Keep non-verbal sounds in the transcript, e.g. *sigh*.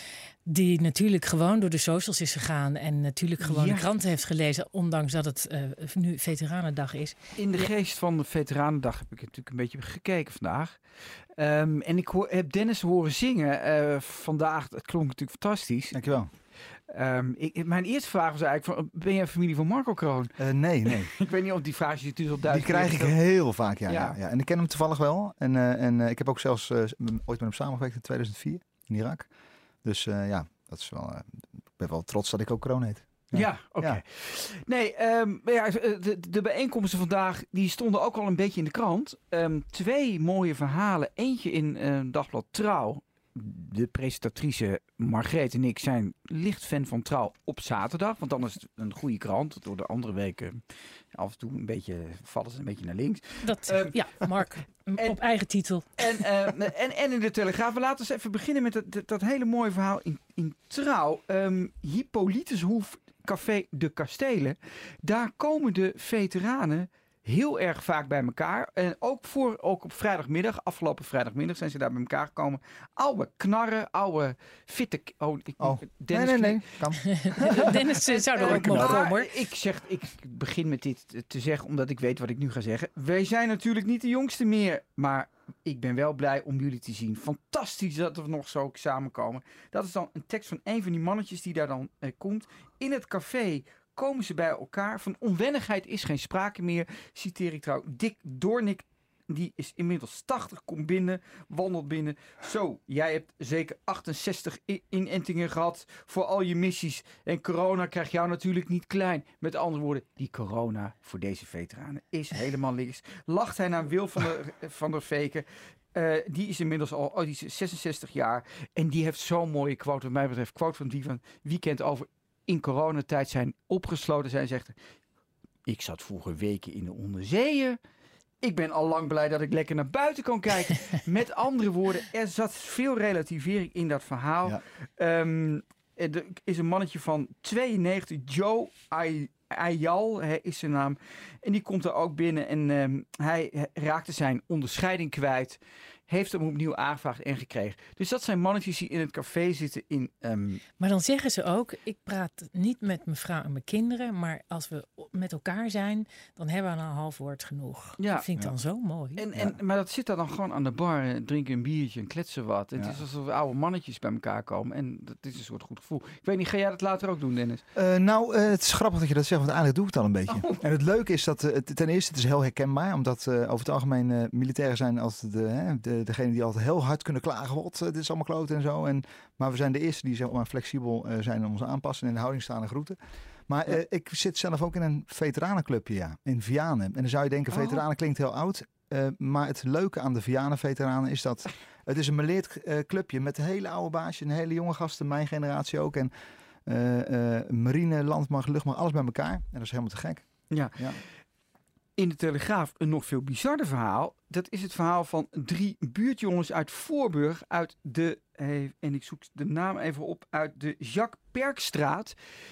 Die natuurlijk gewoon door de socials is gegaan. En natuurlijk gewoon Ja. de kranten heeft gelezen. Ondanks dat het eh, nu Veteranendag is. In de geest van de Veteranendag heb ik natuurlijk een beetje gekeken vandaag. Ehm, en ik hoor, heb Dennis horen zingen eh, vandaag. Het klonk natuurlijk fantastisch. Dankjewel. Ehm, ik, mijn eerste vraag was eigenlijk: van, ben jij familie van Marco Kroon? Eh, nee, nee. *laughs* Ik weet niet of die vraag je natuurlijk al Die krijg ik heel vaak, ja, Ja. ja. ja. En ik ken hem toevallig wel. En, eh, en eh, ik heb ook zelfs eh, ooit met hem samengewerkt in 2004 in Irak. Dus eh, ja, dat is wel, eh, ik ben wel trots dat ik ook kroon heet. Ja, oké. Ja. Nee, ehm, ja, de, de bijeenkomsten vandaag die stonden ook al een beetje in de krant. Ehm, twee mooie verhalen. Eentje in eh, Dagblad Trouw. De presentatrice Margreet en ik zijn licht fan van Trouw op zaterdag. Want dan is het een goede krant. Door de andere weken af en toe een beetje vallen ze een beetje naar links. Dat, Ehm, ja, Mark, *laughs* en- op eigen titel. En, eh, en, en in de Telegraaf. Maar laten we eens even beginnen met dat, dat, dat hele mooie verhaal in, in Trouw. Ehm Hippolytushoef Café de Kastelen. Daar komen de veteranen heel erg vaak bij elkaar. En ook, voor, ook op vrijdagmiddag, afgelopen vrijdagmiddag zijn ze daar bij elkaar gekomen. Oude knarren, oude fitte... Oh, ik, Oh. Dennis nee, nee, nee. Kan. *laughs* Dennis zou er ook mogen komen hoor. Ik, zeg, ik begin met dit te- te zeggen omdat ik weet wat ik nu ga zeggen. Wij zijn natuurlijk niet de jongste meer, maar ik ben wel blij om jullie te zien. Fantastisch dat we nog zo samenkomen. Dat is dan een tekst van een van die mannetjes die daar dan eh, komt. In het café komen ze bij elkaar. Van onwennigheid is geen sprake meer. Citeer ik trouw. Dick Doornik, die is inmiddels 80, komt binnen, wandelt binnen. Zo, jij hebt zeker 68 i- inentingen gehad voor al je missies. En corona krijgt jou natuurlijk niet klein. Met andere woorden, die corona voor deze veteranen is helemaal links. Lacht hij naar Wil van der, *laughs* van Veken. Eh, die is inmiddels al oh, die is 66 jaar. En die heeft zo'n mooie quote, wat mij betreft, quote van die van weekend over in coronatijd zijn opgesloten zijn. Zegt, ik zat vroeger weken in de onderzeeën. Ik ben al lang blij dat ik lekker naar buiten kan kijken. *laughs* Met andere woorden, er zat veel relativering in dat verhaal. Ja. Ehm, er is een mannetje van 92, Joe Ay- Ayal is zijn naam. En die komt er ook binnen en ehm, hij raakte zijn onderscheiding kwijt. Heeft hem opnieuw aangevraagd en gekregen. Dus dat zijn mannetjes die in het café zitten in... ehm, Maar dan zeggen ze ook, ik praat niet met mijn vrouw en mijn kinderen, maar als we met elkaar zijn, dan hebben we een half woord genoeg. Ja. dat vind ik Ja. dan zo mooi. En, en, Maar dat zit daar dan gewoon aan de bar, drinken een biertje en kletsen wat. Het is alsof oude mannetjes bij elkaar komen. En dat is een soort goed gevoel. Ik weet niet, ga jij dat later ook doen, Dennis? Eh, nou, eh, het is grappig dat je dat zegt, want eigenlijk doe ik het al een beetje. Oh. En het leuke is dat, eh, het- ten eerste, het is heel herkenbaar, omdat eh, over het algemeen eh, militairen zijn als de, hè, de, degene die altijd heel hard kunnen klagen, wat, dit is allemaal kloten en zo. En, maar we zijn de eerste die zeg maar, flexibel eh, zijn om ons aanpassen en in de houding staan en groeten. Maar eh, ik zit zelf ook in een veteranenclubje, ja, in Vianen. En dan zou je denken, Oh. veteranen klinkt heel oud. eh, maar het leuke aan de Vianen-veteranen is dat *laughs* het is een meleerd eh, clubje met hele oude baasjes en hele jonge gasten, mijn generatie ook. En eh, eh, marine, landmacht, luchtmacht, alles bij elkaar. En dat is helemaal te gek. Ja. Ja. In de Telegraaf een nog veel bizarder verhaal. Dat is het verhaal van drie buurtjongens uit Voorburg. Uit de, eh, en ik zoek de naam even op, uit de Jacques Perkstraat.